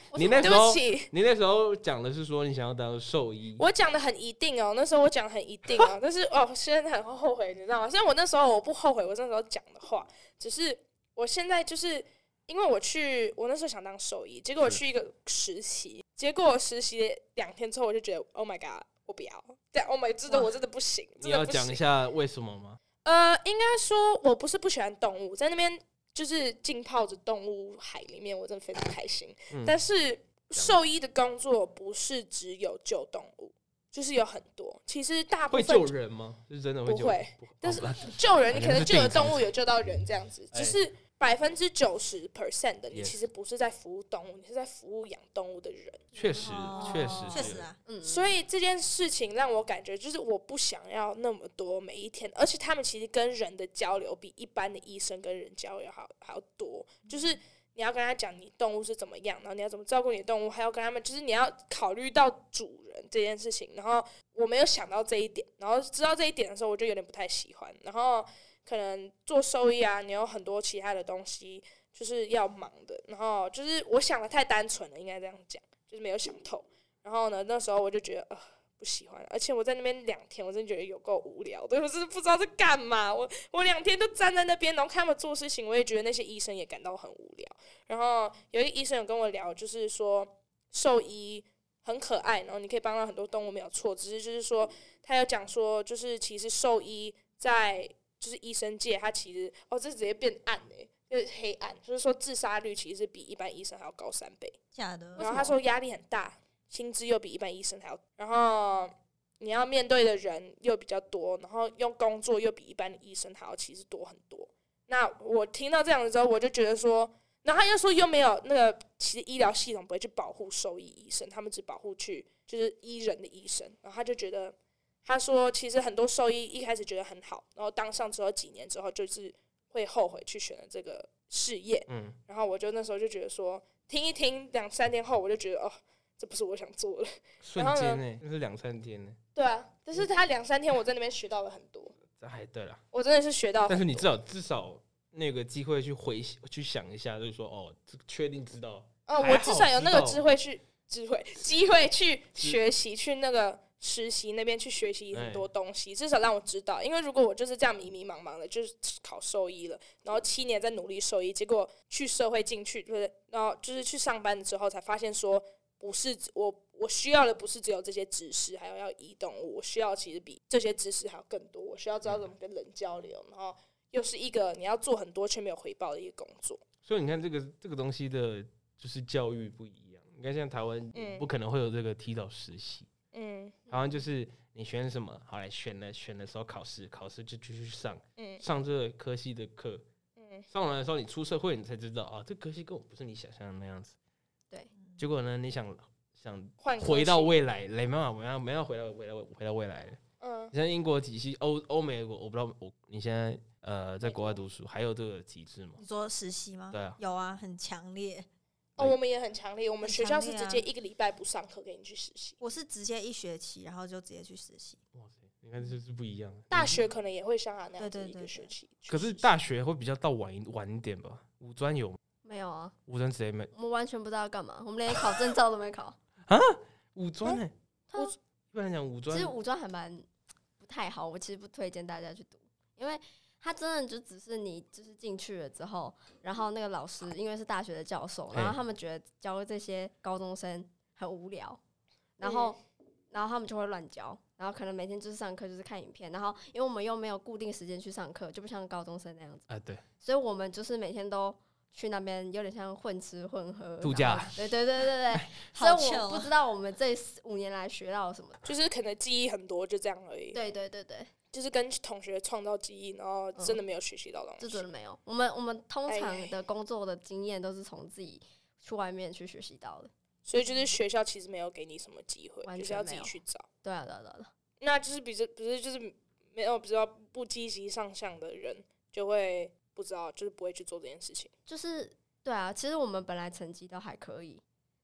你那对时不候起。你那时候讲的是说你想要当兽医，我讲的很一定哦，那时候我讲得很一定 哦，但是哦，现在很后悔，你知道吗？虽然我那时候我不后悔，我那时候讲的话，只是我现在就是因为我去，我那时候想当兽医，结果我是去一个实习，结果我实习两天之后，我就觉得，Oh my god，我不要，对，Oh my，真的哇我真的不行，你真的要不讲一行。下为什么吗？呃，应该说我不是不喜欢动物，在那边就是浸泡着动物海里面，我真的非常开心。嗯但是兽医的工作不是只有救动物，就是有很多，其实大部会分救人吗？是真的不救人？会不会，哦但是好吧救人，你感觉可能是救了定场动物有救到人这样子，哎只是百分之九十 percent 的你 Yes 其实不是在服务动物，你是在服务养动物的人。确实哦确实确是实啊，嗯，所以这件事情让我感觉就是我不想要那么多每一天，而且他们其实跟人的交流比一般的医生跟人交流好好多，就是。嗯你要跟他讲你动物是怎么样，然后你要怎么照顾你的动物，还要跟他们，就是你要考虑到主人这件事情。然后我没有想到这一点，然后知道这一点的时候，我就有点不太喜欢。然后可能做收益啊，你有很多其他的东西就是要忙的。然后就是我想的太单纯了，应该这样讲，就是没有想透。然后呢，那时候我就觉得，呃，不喜欢了。而且我在那边两天，我真的觉得有够无聊的，我真的不知道在干嘛。我我两天都站在那边，然后看他们做事情，我也觉得那些医生也感到很无聊。然后有一个医生有跟我聊，就是说兽医很可爱，然后你可以帮到很多动物，没有错。只是就是说，他有讲说，就是其实兽医在就是医生界，他其实哦，这直接变暗嘞、就是黑暗，就是说自杀率其实比一般医生还要高三倍。假的。然后他说压力很大，薪资又比一般医生还要，然后你要面对的人又比较多，然后用工作又比一般的医生还要其实多很多。那我听到这样的时候，我就觉得说，然后他又说又没有那个，其实医疗系统不会去保护兽医医生，他们只保护去就是医人的医生。然后他就觉得，他说其实很多兽医一开始觉得很好，然后当上之后几年之后，就是会后悔去选了这个事业。嗯，然后我就那时候就觉得说，听一听，两三天后我就觉得哦，这不是我想做的。瞬然后间呢呢，那是两三天呢。对啊，但是他两三天我在那边学到了很多，哎，对了，我真的是学到很多。但是你至少至少那个机会去回去想一下，就是说哦，这个确定知道哦，还我好至少有那个知道智慧去智 慧机会去学习，去那个实习那边去学习哎很多东西，至少让我知道。因为如果我就是这样迷迷茫茫的，就是考兽医了，然后七年在努力兽医，结果去社会进去，就是然后就是去上班的时候才发现说，不是我我需要的不是只有这些知识，还有要移动物，我需要其实比这些知识还要更多，我需要知道怎么跟人交流，然后又是一个你要做很多却没有回报的一个工作。所以你看这个这个东西的，就是教育不一样。你看像台湾嗯不可能会有这个提早实习，嗯台湾就是你选什么，好来选了选的时候考试，考试就继续上嗯上这个科系的课，嗯，上完的时候你出社会你才知道啊，这科系跟我不是你想象的那样子。对，结果呢，你想想换个回到系未来，没办法，没办法，没办法回到回到回到未来了。嗯。你像英国体系，欧欧美国，我不知道我你现在呃在国外读书，还有这个体制吗？你说实习吗？对啊有啊，很强烈。哦，对我们也很强烈，我们很学校强是烈直啊接一个礼拜不上课给你去实习，我是直接一学期，然后就直接去实习。哇塞，你看这就是不一样。大学可能也会像他那样对子对一对个对学期去实习。可是大学会比较到晚一晚一点吧？五专有吗，没有啊，五专直接没我们完全不知道要干嘛，我们连考证照都没考。五专呢、对啊五一般来讲五专其实武装还蛮不太好，我其实不推荐大家去读，因为它真的就只是你就是进去了之后，然后那个老师因为是大学的教授，然后嘿他们觉得教这些高中生很无聊，然后、然后他们就会乱教，然后可能每天就是上课就是看影片，然后因为我们又没有固定时间去上课，就不像高中生那样子，啊，对，所以我们就是每天都。去那边有点像混吃混喝度然假后 对对对对对，所好以 chill 我哦不知道我们这四五年来学到了什么。就是可能记忆很多，就这样而已。，对对对对，就是跟同学创造记忆，然后真的没有学习到这东西。真的没有。我们我们通哎常的工作的经验都是从自己去外面去学习到的。所以就是学校其实没有给你什么机会，完就是全要没自己有去找。对啊，对啊，对啊对啊，那就是比这不是就是没有比较不积极上向的人，就会不知道，就是不会去做这件事情。就是对啊。其实我们本来成绩都还可以，